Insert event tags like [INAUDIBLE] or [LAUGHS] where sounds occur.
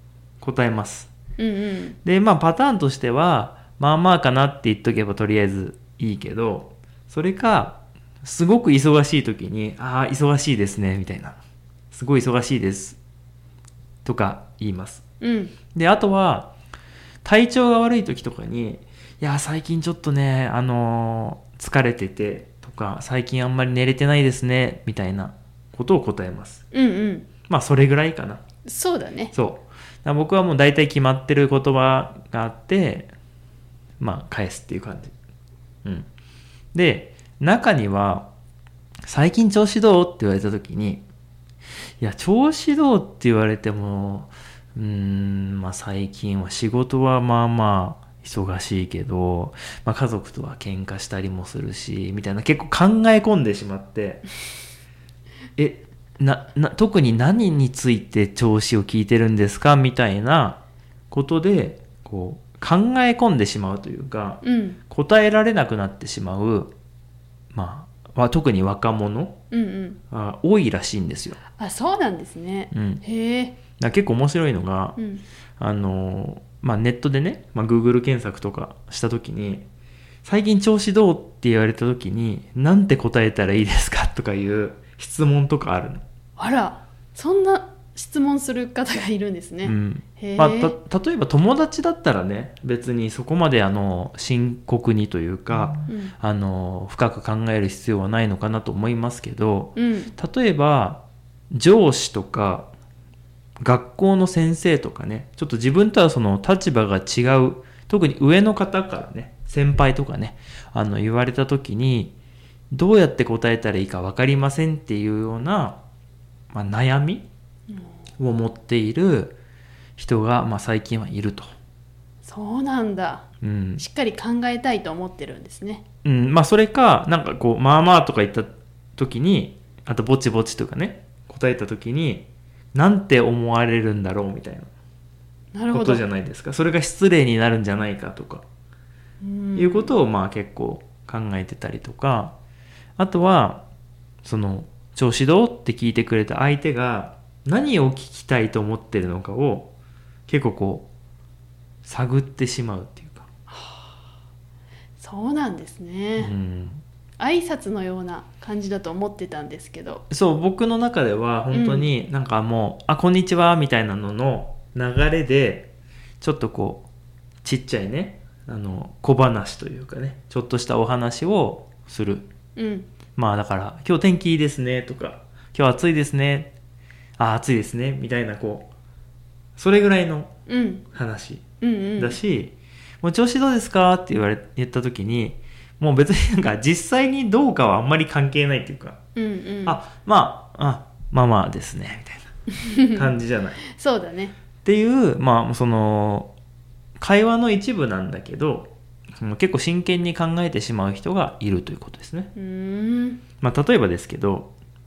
答えます。うんうん。でまあパターンとしてはまあまあかなって言っとけばとりあえずいいけどそれかすごく忙しい時に「ああ忙しいですね」みたいな「すごい忙しいです」とか言いますうん。であとは体調が悪い時とかに「いやー最近ちょっとねあのー疲れてて」とか「最近あんまり寝れてないですね」みたいなことを答えますうんうん。まあそれぐらいかなそうだね。そう。だから僕はもう大体決まってる言葉があって、まあ返すっていう感じ。うん。で、中には、最近調子どうって言われた時に、いや、調子どうって言われても、うーん、まあ最近は仕事はまあまあ忙しいけど、まあ家族とは喧嘩したりもするし、みたいな結構考え込んでしまって、 [LAUGHS] えなな特に何について調子を聞いてるんですかみたいなことでこう考え込んでしまうというかうん。答えられなくなってしまう、まあ、わ特に若者うんうんあ多いらしいんですよ。あそうなんですねうん、だかへえら結構面白いのが、うんあのまあ、ネットでね、まあ、Google 検索とかした時に最近調子どうって言われた時になんて答えたらいいですかとかいう質問とかあるの。あらそんな質問する方がいるんですね、うんへえ、まあ、た例えば友達だったらね別にそこまであの深刻にというか、うんあの深く考える必要はないのかなと思いますけどうん例えば上司とか学校の先生とかねちょっと自分とはその立場が違う特に上の方からね先輩とかねあの言われた時にどうやって答えたらいいか分かりませんっていうような、まあ、悩みを持っている人が、まあ、最近はいると。そうなんだうんしっかり考えたいと思ってるんですねうん、まあそれか、なんかこう、まあまあとか言った時に、あとぼちぼちとかね、答えた時に、なんて思われるんだろうみたいななるほこどとじゃないですか。それが失礼になるんじゃないかとか、うんいうことをまあ結構考えてたりとか、あとは、その、調子どうって聞いてくれた相手が、何を聞きたいと思ってるのかを、結構こう、探ってしまうっていうか。そうなんですうね、ん挨拶のような感じだと思ってたんですけどそう僕の中では本当になんかもう「あこんにちは」みたいなのの流れでちょっとこうちっちゃいねあの小話というかねちょっとしたお話をするうんまあだから「今日天気いいですね」とか「今日暑いですね」あ「暑いですね」みたいなこうそれぐらいのうん話うんうんだし、もう調子どうですかって言われ言った時にもう別になんか実際にどうかはあんまり関係ないっていうかうんうんあまああまあまあですねみ [LAUGHS] たいな感じじゃないっそうだねていうまあその会話の一部なんだけどその結構真剣に考えてしまう人がいるということですね、うーんまあ、例えばですけど